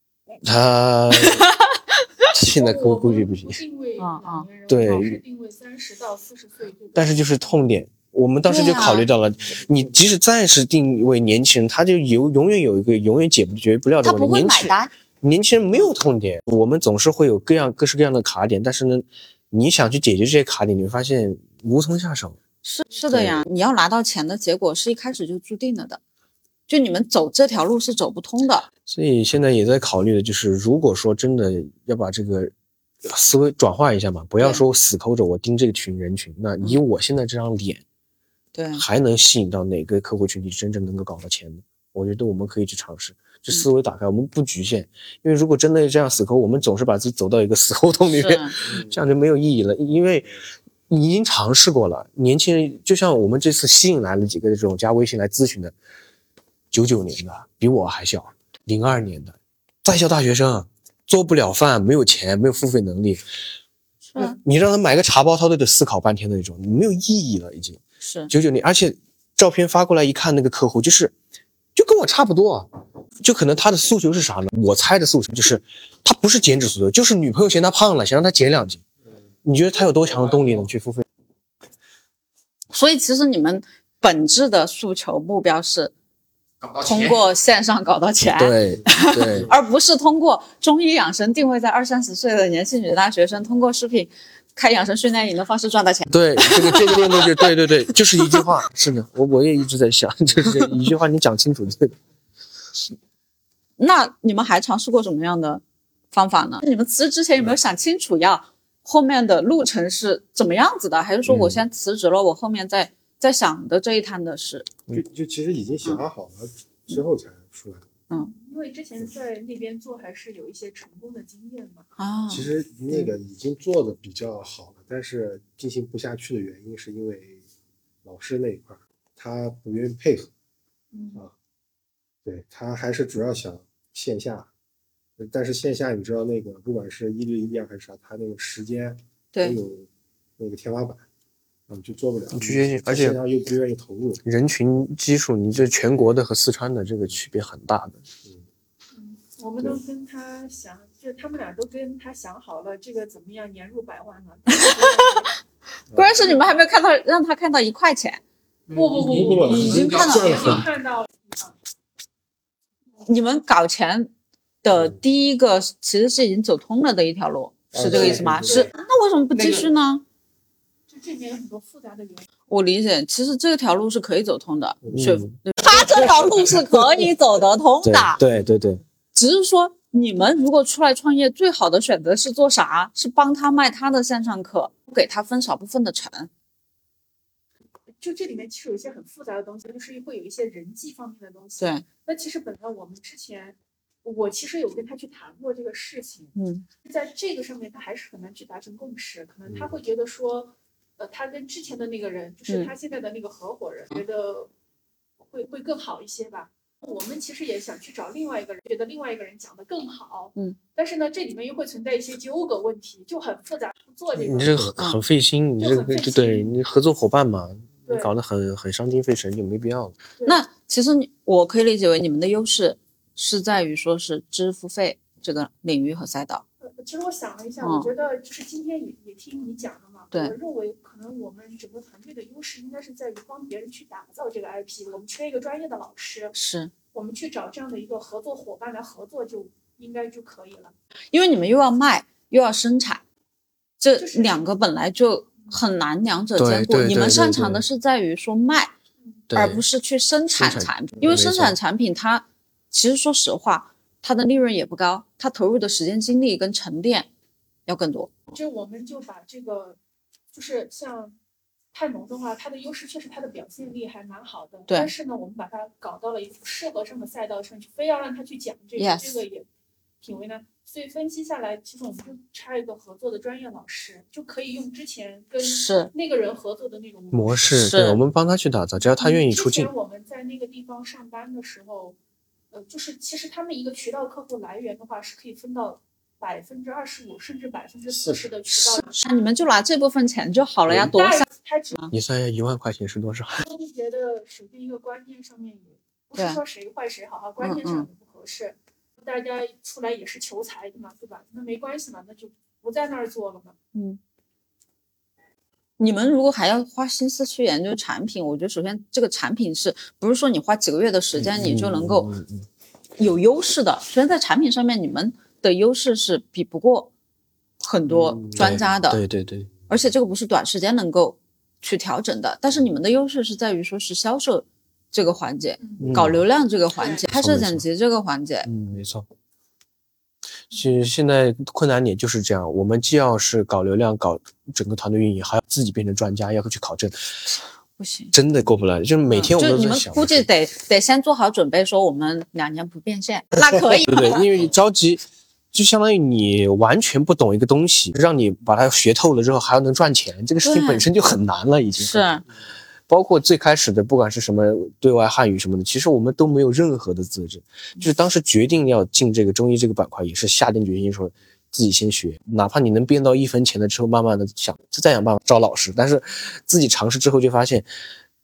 他现在哦估估计不行我。定位啊啊老年人，对我是定位三十到四十岁这个。但是就是痛点。我们当时就对啊考虑到了，你即使暂时定位年轻人，他就有永远有一个永远解决不了他的问题。不会年买轻单，年轻人没有痛点，我们总是会有各样各式各样的卡点，但是呢，你想去解决这些卡点，你会发现无从下手。是是的呀。你要拿到钱的结果是一开始就注定了的，就你们走这条路是走不通的。所以现在也在考虑的就是，如果说真的要把这个思维转化一下嘛，不要对说死抠着我盯这个群人群，那以嗯我现在这张脸，对，还能吸引到哪个客户群体真正能够搞到钱的？我觉得我们可以去尝试，就思维打开，我们不局限。因为如果真的这样死抠，我们总是把自己走到一个死胡同里是啊面，这样就没有意义了。因为你已经尝试过了，年轻人就像我们这次吸引来了几个这种加微信来咨询的，九九年的比我还小，零二年的在校大学生，做不了饭，没有钱，没有付费能力，是 啊你让他买个茶包，他都得思考半天的那种，没有意义了已经。是啊九九年，而且照片发过来一看，那个客户就是就跟我差不多，啊，就可能他的诉求是啥呢？我猜的诉求就是他不是减脂诉求，就是女朋友嫌他胖了，想让他减两斤。你觉得他有多强的动力能去付费？所以其实你们本质的诉求目标是搞到通钱过线上搞到哎钱，对对而不是通过中医养生定位在二三十岁的年轻女大学生，通过视频开养生训练营的方式赚到钱。对，这个这个链路就对对对，就是一句 话。是的，我我也一直在想，就是一句话，你讲清楚这个。那你们还尝试过什么样的方法呢？你们辞职之前有没有想清楚要后面的路程是怎么样子的？还是说我先辞职了，我后面再再想的这一摊的事？嗯就就其实已经想好了之后才出来。嗯因为之前在那边做还是有一些成功的经验嘛。啊，其实那个已经做的比较好了，但是进行不下去的原因是因为老师那一块儿他不愿意配合，啊嗯对他还是主要想线下，但是线下你知道那个不管是一对一啊还是啥，他那个时间都对有那个天花板，啊、嗯，就做不了。直接而且线下又不愿意投入，人群基数，你这全国的和四川的这个区别很大的。嗯，我们都跟他想，就是他们俩都跟他想好了，这个怎么样年入百万了。关键是你们还没有看到，让他看到一块钱，嗯不不不不不已经看到这已样经很看到了，你们搞钱的嗯第一个其实是已经走通了的一条哦路，是这个意思吗？对是，那为什么不继续呢？就这里面有很多复杂的原因。我理解，其实这条路是可以走通的，嗯是他这条路是可以走得通的，对对对，只是说你们如果出来创业，最好的选择是做啥？是帮他卖他的线上课，不给他分少部分的成。就这里面其实有一些很复杂的东西，就是会有一些人际方面的东西。对，那其实本来我们之前，我其实有跟他去谈过这个事情，嗯，在这个上面他还是很难去达成共识，可嗯能他会觉得说，呃，他跟之前的那个人，就是嗯他现在的那个合伙嗯人，觉得会会更好一些吧。我们其实也想去找另外一个人，觉得另外一个人讲的更好，嗯，但是呢，这里面又会存在一些纠葛问题，就很复杂，不做这你个。这个很很费心，你这嗯就很个费心对你合作伙伴嘛，对搞得很很伤筋费神，就没必要了。对那其实你我可以理解为你们的优势是在于说是支付费这个领域和赛道。呃其实我想了一下，嗯我觉得就是今天也也听你讲了嘛，对我认为可能我们整个团队的优势应该是在于帮别人去打造这个 IP，我们缺一个专业的老师，是我们去找这样的一个合作伙伴来合作就应该就可以了。因为你们又要卖又要生产，这就是两个本来就很难两者兼顾。对对对你们擅长对的是在于说卖，对而不是去生产生产产品，因为没生错产产品它其实说实话，它的利润也不高，它投入的时间精力跟沉淀要更多。就我们就把这个，就是像泰农的话，它的优势确实它的表现力还蛮好的，对但是呢，我们把它搞到了一个不适合上的赛道上去，非要让他去讲这个 Yes 这个也挺为难。所以分析下来，其实我们就差一个合作的专业老师，就可以用之前跟是那个人合作的那种模式，是嗯对我们帮他去打造，只要他愿意出嗯之镜前，我们在那个地方上班的时候，呃，就是其实他们一个渠道客户来源的话，是可以分到百分之二十五甚至百分之四十的渠道。那你们就拿这部分钱就好了呀，多但三他只你算一下一万块钱是多少？是觉得首先一个观念上面也不是对说谁坏谁好哈，观念上也不合适，大家出来也是求财的嘛，对吧？那没关系嘛，那就不在那儿做了嘛。嗯。你们如果还要花心思去研究产品，我觉得首先这个产品是不是说你花几个月的时间你就能够嗯嗯嗯嗯有优势的。虽然在产品上面你们的优势是比不过很多嗯专家的，对对对，而且这个不是短时间能够去调整的。但是你们的优势是在于说是销售这个环节、嗯嗯搞流量这个环节、对拍摄剪辑这个环节，嗯，没错。现现在困难点就是这样，我们既要是搞流量，搞整个团队运营，还要自己变成专家，要去考证，不行。真的过不来。就是每天嗯我们就都你在们想，估计得得先做好准备，说我们两年不变现，那可 以对不对？因为你着急，就相当于你完全不懂一个东西，让你把它学透了之后还要能赚钱，这个事情对本身就很难了，已经是包括最开始的不管是什么对外汉语什么的，其实我们都没有任何的资质。就是当时决定要进这个中医这个板块，也是下定决心说自己先学，哪怕你能变到一分钱了之后，慢慢的想再想办法招老师，但是自己尝试之后就发现。